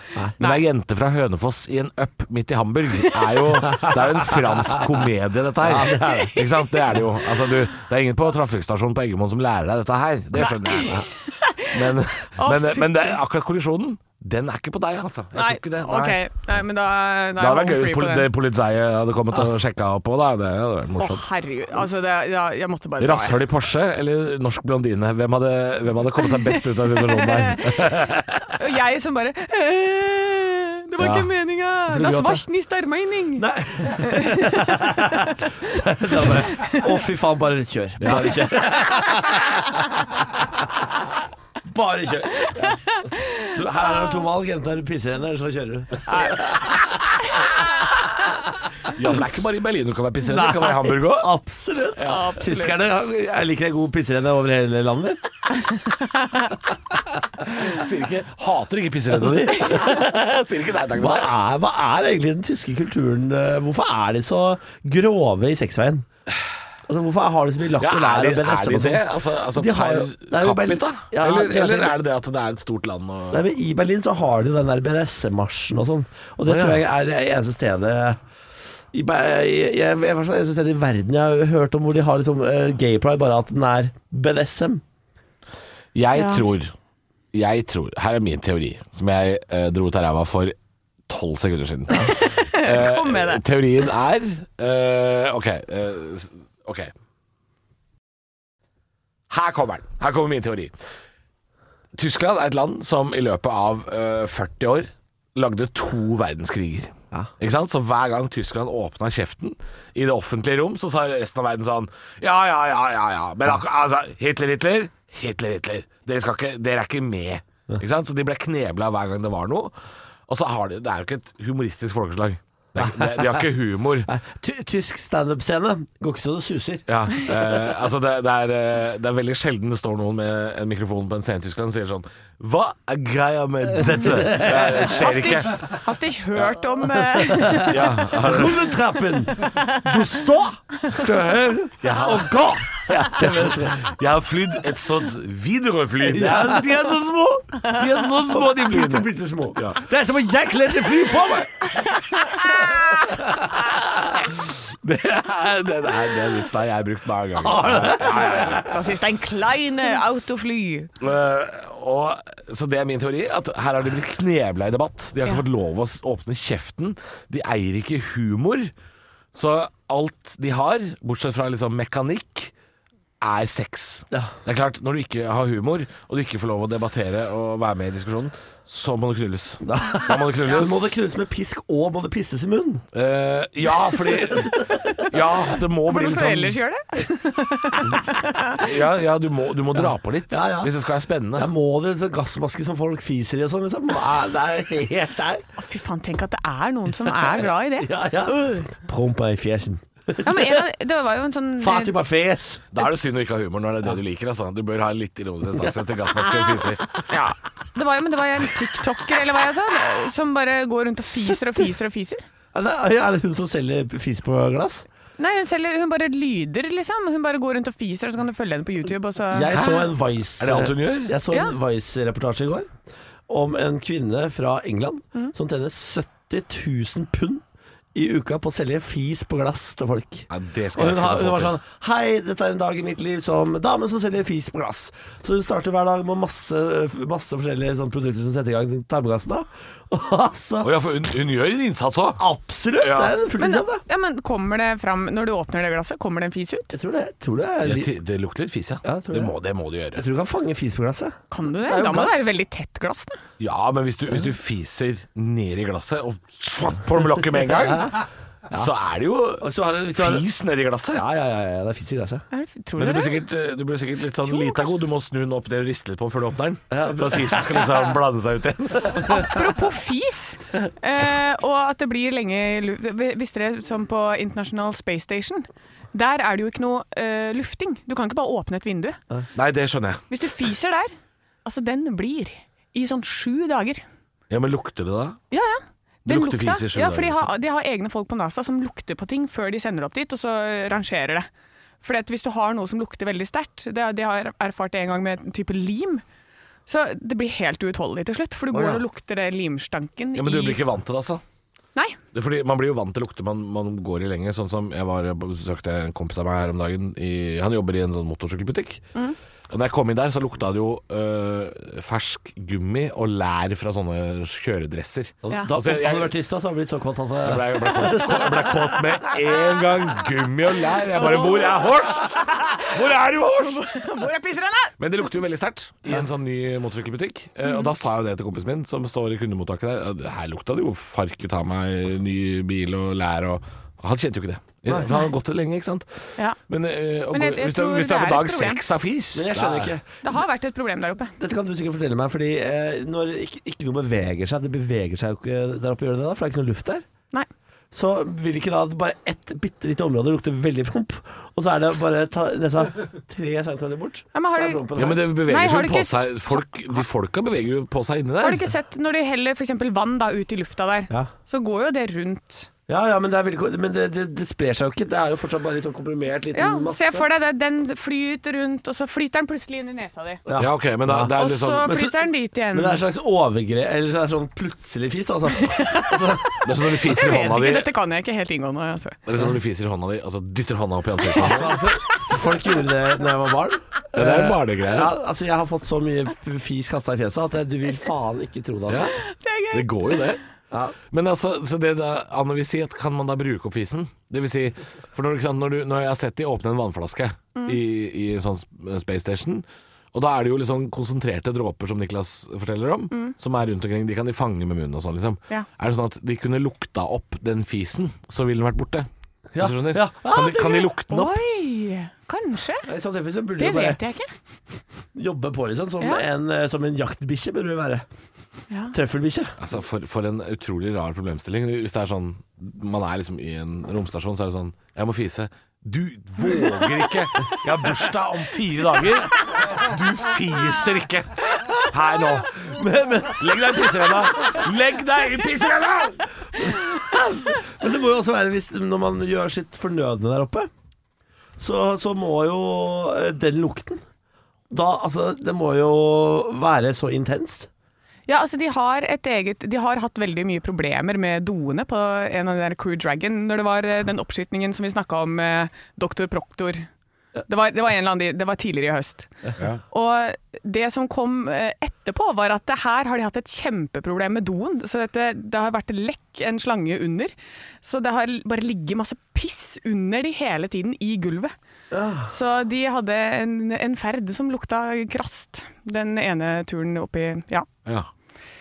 Men ei jente fra Hønefoss i en up midt i Hamburg er jo Det er jo en fransk komedie, dette her. Ikke sant? Det er det jo. Altså, du, det er ingen på trafikkstasjonen på Eggemoen som lærer deg dette her. Det skjønner jeg. Men, men, fytti. men det, er akkurat kollisjonen, den er ikke på deg, altså. Jeg tror ikke det. Nei. Nei. ok. Nei, men da, da Det er hadde vært gøy jeg home hvis free på poli- den. Ah. det politiet hadde kommet og sjekka opp på, da. Det hadde vært Å, morsomt. herregud. Altså, det, ja, jeg måtte bare dra. jeg. Rasshøl i Porsche eller norsk blondine? Hvem hadde, hvem hadde kommet seg best ut av situasjonen der? Og jeg som bare «Eh, Det var Ja. ikke meninga! Hvorfor Das gråter? war's nicht der Meining! Nei. Det er bare, å, fy faen, bare kjør. Bare kjør. Bare kjør. Du, her er det to valg. Enten er du pisser henne, eller så kjører du. Ja, for det er ikke bare i Berlin du kan være pissere, du kan være i Hamburg òg. Absolutt. Tyskerne jeg liker en god pisserenne over hele landet. Sier ikke Hater ikke pisserennene di. Sier ikke nei takk til Hva meg. er, hva er egentlig den tyske kulturen eh, Hvorfor er de så grove i sexveien? Altså, hvorfor har de så mye lakk Ja, og er, lær og det- er BDSM de og det? sånn? Altså, altså De har per jo- det er jo Berlin- capita? Ja, eller, det er eller det. er det det at det er et stort land og Nei, men I Berlin så har de jo den der BDSM-marsjen og sånn. Og det Å, ja. tror jeg er det eneste stedet i, Be- jeg, jeg, jeg, det eneste stedet i verden jeg har hørt om hvor de har liksom, eh, gay pride, bare at den er BDSM. Jeg Ja. tror Jeg tror Her er min teori, som jeg eh, dro ut av ræva for tolv sekunder siden. Eh, Kom med det. Teorien er eh, OK. eh, s- ok. Her kommer den. Her kommer min teori. Tyskland er et land som i løpet av eh, 40 år lagde to verdenskriger. Ikke sant? Så hver gang Tyskland åpna kjeften i det offentlige rom, så sa resten av verden sånn Ja, ja, ja, ja, ja. Men akkur- altså, Hitler, Hitler, Hitler, Hitler. Dere, skal ikke, dere er ikke med. Ikke sant? Så de ble knebla hver gang det var noe. Og så har de Det er jo ikke et humoristisk folkeslag. Det er, det, de har ikke humor. Nei, ty- Tysk standup-scene går ikke så det suser. Ja, eh, altså det, det, er, eh, det er veldig sjelden det står noen med en mikrofon på en scene i Tyskland og sier sånn Hva er greia med dette? Det skjer Hastig, ikke. altså- hastig hørt om eh, Ja, altså- har- Rulletrappen! Du står til høyre jeg har, og går til venstre. jeg har flydd et sånt Widerøe-fly. Ja, de er så små! De er så små, de bitte, bitte små. Ja. Det er som om jeg kledde fly på meg! Det er den er- den vitsen har jeg brukt mange ganger. Ja, ja, ja. Das ist ein kleine Autofly. Eh, og, så det er min teori, at her har de blitt knebla i debatt. De har ikke Ja. fått lov å s- åpne kjeften. De eier ikke humor. Så alt de har, bortsett fra liksom mekanikk, er sex. Ja. Det er klart, når du ikke har humor, og du ikke får lov å debattere og være med i diskusjonen, så må du knulles. Da må du knulles. Må det knulles med pisk, og må det pisses i munnen? Eh, ja, fordi Ja, det må bli Hvordan litt skal du sånn ellers gjøre det? Ja, ja du, må, du må dra på litt Ja, ja. hvis det skal være spennende. Jeg må det sånn gassmaske som folk fiser i og sånn, liksom. Nei, Det er helt der. Å, Fy faen, tenk at det er noen som er glad i det. Ja, ja. Prompa i fjesen. Ja, men en av, det var jo en sånn Fatima fjes! Da er det synd å ikke ha humor når det er det du liker. Altså. Du bør ha en litt ironisk distanse til gassmaske og fiser. Ja. Det var jo men det var jo en tiktoker eller hva jeg sa, som bare går rundt og fiser og fiser og fiser. Er det, er det hun som selger fis på glass? Nei, hun, selger, hun bare lyder, liksom. Hun bare går rundt og fiser, og så kan du følge henne på YouTube. Og så Jeg så en Vice Er det alt hun gjør? Jeg så en Vice-reportasje i går om en kvinne fra England Mm. som tjener 70 000 pund i uka på å selge fis på glass til folk. Nei, det Og skal jeg hun, ikke har- hun få var til. sånn Hei, dette er en dag i mitt liv som dame som selger fis på glass. Så hun starter hver dag med masse, masse forskjellige sånne produkter som setter i gang tarmgassen. da. Og altså, Å ja, for hun, hun gjør en innsats òg. absolutt! Ja. Det er en men, altså, fulltidsjobb, det. ja, men kommer det fram Når du åpner det glasset, kommer det en fis ut? Jeg tror det, jeg tror det er litt Det lukter litt fis, ja. Ja, jeg tror det, det. må, det må du Jeg gjøre. tror du kan fange fis på glasset. Kan du det? Det er jo da må det glass. være veldig tett glass, da. Ja, men hvis du, hvis du fiser ned i glasset og svatt på med lokket med en gang, så er det jo Og så har du- hvis du har- fis nedi glasset. Ja, ja, ja, ja, det er fis i glasset. Er det- Tror Men du blir, du det? sikkert, du blir sikkert litt sånn Jo, litago. Du må snu den opp der og riste litt på den før du åpner den. For at fisen skal liksom blande seg ut igjen. Apropos fis, eh, og at det blir lenge i lu- Hvis dere som på International Space Station, der er det jo ikke noe eh, lufting. Du kan ikke bare åpne et vindu. Nei, det skjønner jeg. Hvis du fiser der, altså den blir i sånn sju dager. Ja, Men lukter det da? Ja, ja. Den Lukter lukta- fis i liksom. sju ja, for de dager, har, de har egne folk på NASA som lukter på ting før de sender det opp dit, og så rangerer det. Fordi at hvis du har noe som lukter veldig sterkt, det, de har jeg erfart det en gang med en type lim, så det blir helt uutholdelig til slutt, for du går ja. og lukter det limstanken Ja, Men du i blir ikke vant til det, altså? Nei. Det er fordi Man blir jo vant til lukter man, man går i lenge. Sånn som Jeg var besøkte en kompis av meg her om dagen. I, han jobber i en sånn motorsykkelbutikk. Og Når jeg kom inn der, så lukta det jo øh, fersk gummi og lær fra sånne kjøredresser. Ja. Da, Altså, jeg- hadde du vært tyst, da, så hadde det blitt så kåt at Jeg ble, jeg ble, kåt, jeg ble kåt med en gang. Gummi og lær. Jeg bare Hvor er Horst? Hvor er du, Horst? Hvor er pisserne? Men det lukter jo veldig sterkt i en sånn ny motorsykkelbutikk. Eh, Og da sa jeg jo det til kompisen min, som står i kundemottaket der. at Her lukta det jo farke ta meg ny bil og lær og Han kjente jo ikke det. For han har gått det lenge, ikke sant. Ja. Men, eh, og Men jeg- gå- jeg hvis, du, tror hvis du er det er på dag et problem. seks av fis Men jeg skjønner da- ikke. Det har vært et problem der oppe. Dette kan du sikkert fortelle meg, fordi eh, når ikke, ikke noe beveger seg Det beveger seg jo ikke der oppe, gjør det det da? For det er ikke noe luft der. Nei. Så vil ikke da bare ett bitte lite område lukte veldig promp, og så er det bare ta, nesa tre centimeter bort. Ja, men har så er du- prompen Ja, her. men det beveger Nei, har jo du på ikke- seg folk, De folka beveger jo på seg inni der. Har du ikke sett når de heller f.eks. vann da ut i lufta der, Ja. så går jo det rundt. ja, ja, men, det, er veldig, men det, det, det sprer seg jo ikke. Det er jo fortsatt bare litt sånn komprimert liten Ja, masse. Se for deg det, den flyter rundt, og så flyter den plutselig inn i nesa di. ja. ok, men da, det er Og litt så sånn Men så- flyter den dit igjen. men det er en slags overgrep, eller så er det sånn plutselig fis, da. Altså. Det er sånn når du Jeg fiser i vet hånda ikke, di dette kan jeg ikke helt inngående. Altså. Det er sånn når du fiser i hånda di, altså dytter hånda opp i ansiktet. Altså, Folk gjorde det da jeg var barn. Eh, Ja, det er barnegreier. Ja, altså, jeg har fått så mye fis kasta i fjeset at jeg- du vil faen ikke tro det, altså. Det er gøy. Det går jo, det. Ja. Men altså, så det da, Anne vil si, at kan man da bruke opp fisen? Det vil si, for når, ikke sant, når, du, når jeg har sett de åpne en vannflaske Mm. i, i en sånn sp- space station, og da er det jo liksom konsentrerte dråper som Niklas forteller om, som er rundt omkring. De kan de fange med munnen og sånn, liksom. Mm. Ja. Er det sånn at de kunne lukta opp den fisen, så ville den vært borte? Hvis Ja, du skjønner? ja. Ah, Kan, de, det er kan de gøy. lukte den opp? Oi, kanskje. I så tilfelle så burde Det jo bare vet jeg ikke. jobbe på, liksom. Som Ja. en, eh, som en jaktbikkje burde det være. Ja. Trøffelbikkje. Altså, for, for en utrolig rar problemstilling. Hvis det er sånn Man er liksom i en romstasjon, så er det sånn Jeg må fise. Du våger ikke! Jeg har bursdag om fire dager! Du fiser ikke! Her nå. Men, men, legg deg i pisserenna! Legg deg i pisserenna! Men det må jo også være hvis, når man gjør sitt fornødne der oppe, så, så må jo eh, den lukten da, altså, Det må jo være så intenst. Ja, altså de har, et eget, de har hatt veldig mye problemer med doene på en av de der Crew Dragon, når det var eh, den oppskytningen som vi snakka om med Dr. Proktor. Det var, det, var en eller annen, det var tidligere i høst. Ja. Og det som kom eh, etterpå, var at det her har de hatt et kjempeproblem med doen. Så dette, det har vært lekk en slange under. Så det har bare ligget masse piss under de hele tiden i gulvet. Så de hadde en, en ferd som lukta krast den ene turen oppi Ja. ja.